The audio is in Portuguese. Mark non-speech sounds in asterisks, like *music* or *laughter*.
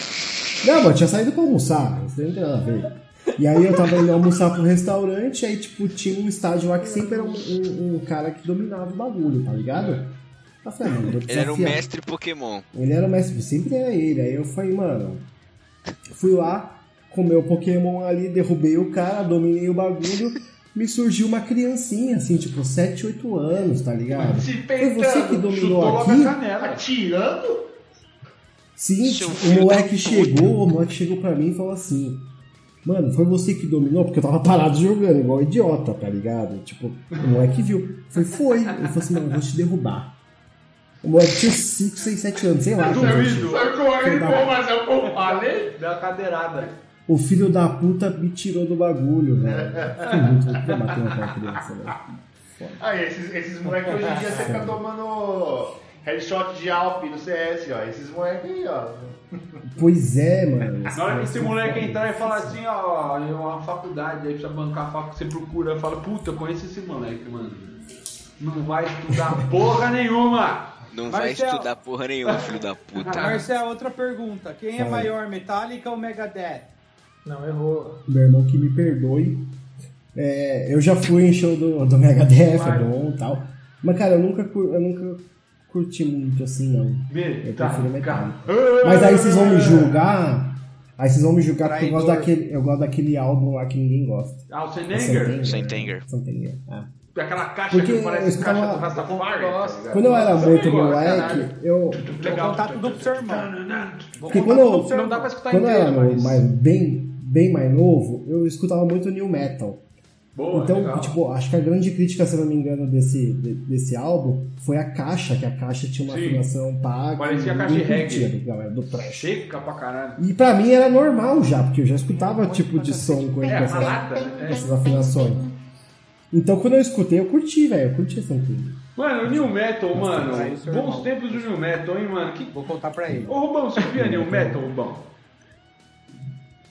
Não, mas eu tinha saído pra almoçar, isso daí não tem nada a ver. E aí eu tava indo almoçar pro restaurante, aí tipo, tinha um estádio lá que sempre era um, um- um cara que dominava o bagulho, tá ligado? Eu falei, ah, mano, vou Ele era o desafiar. mestre Pokémon. Ele era o mestre, sempre era ele. Aí eu falei, mano, fui lá, comeu o Pokémon ali, derrubei o cara, dominei o bagulho, me surgiu uma criancinha, assim, tipo, 7, 8 anos, tá ligado? Se Foi peitando. você que dominou logo aqui? a canela. Atirando? Sim, Seu o filho tá moleque da chegou, o moleque chegou pra mim e falou assim: Mano, foi você que dominou? Porque eu tava parado jogando, igual idiota, tá ligado? Tipo, o moleque viu. Foi, foi. Eu falei assim: Mano, eu vou te derrubar. O moleque tinha 5, 6, 7 anos, sei lá. Tá quantos Seu anos ídolo. tinha. Foi correndo, Tá. pô, mas eu pô, falei. Deu uma cadeirada. O filho da Tá puta me tirou do bagulho, velho. Fiquei muito louco pra bater naquela criança, velho. Aí, Ah, esses, esses moleques hoje em dia você fica tomando headshot de Alp no CS, ó. Esses moleques aí, ó. Pois é, mano. Na hora que esse moleque entrar e falar assim, ó, é uma faculdade, aí precisa bancar a faculdade, você procura, fala, puta, eu conheço esse moleque, mano. Não vai *laughs* estudar porra nenhuma! Não vai Marcelo. estudar porra nenhuma, filho da puta. Marcel, outra pergunta. Quem é Vai. maior, Metallica ou Megadeth? Não, errou. Meu irmão que me perdoe. É, eu já fui em show do, do Megadeth, é bom e tal. Mas, cara, eu nunca, cur- eu nunca curti muito assim, não. Vê, Eu tá, prefiro metal. cara. Mas aí vocês vão me julgar. Aí vocês vão me julgar porque eu gosto, Traidor. daquele, eu gosto daquele álbum lá que ninguém gosta. Ah, o É Senenger, Sentenger. né? Sentenger, ah. aquela caixa Porque que parece eu caixa escutava- do Rastafari. tá ligado? Quando eu era Nossa, muito eu gosto, moleque, caralho. eu, Legal. Vou contar tudo pro seu irmão. Vou Porque contar quando tudo eu- pro seu Não dá irmão. pra escutar quando eu era inteiro, mas... mais, bem, bem mais novo, eu escutava muito new metal. Boa, então, legal. tipo, acho que a grande crítica, se eu não me engano, desse, de- desse álbum foi a caixa, que a caixa tinha uma Sim. afinação paga. Parecia a ninguém caixa de curtia reggae. do- galera, do trash. Seca pra caralho. E pra mim era normal já, porque eu já escutava tipo de som com É, essas, uma lata, né? essas afinações. Então quando eu escutei, eu curti, velho. Eu curti essa coisa. Mano, o New Metal, mano. tá é aí, seu Bons irmão. tempos do New Metal, hein, mano. Que... Vou contar pra ele. Ô, Rubão, você via New Metal, Rubão?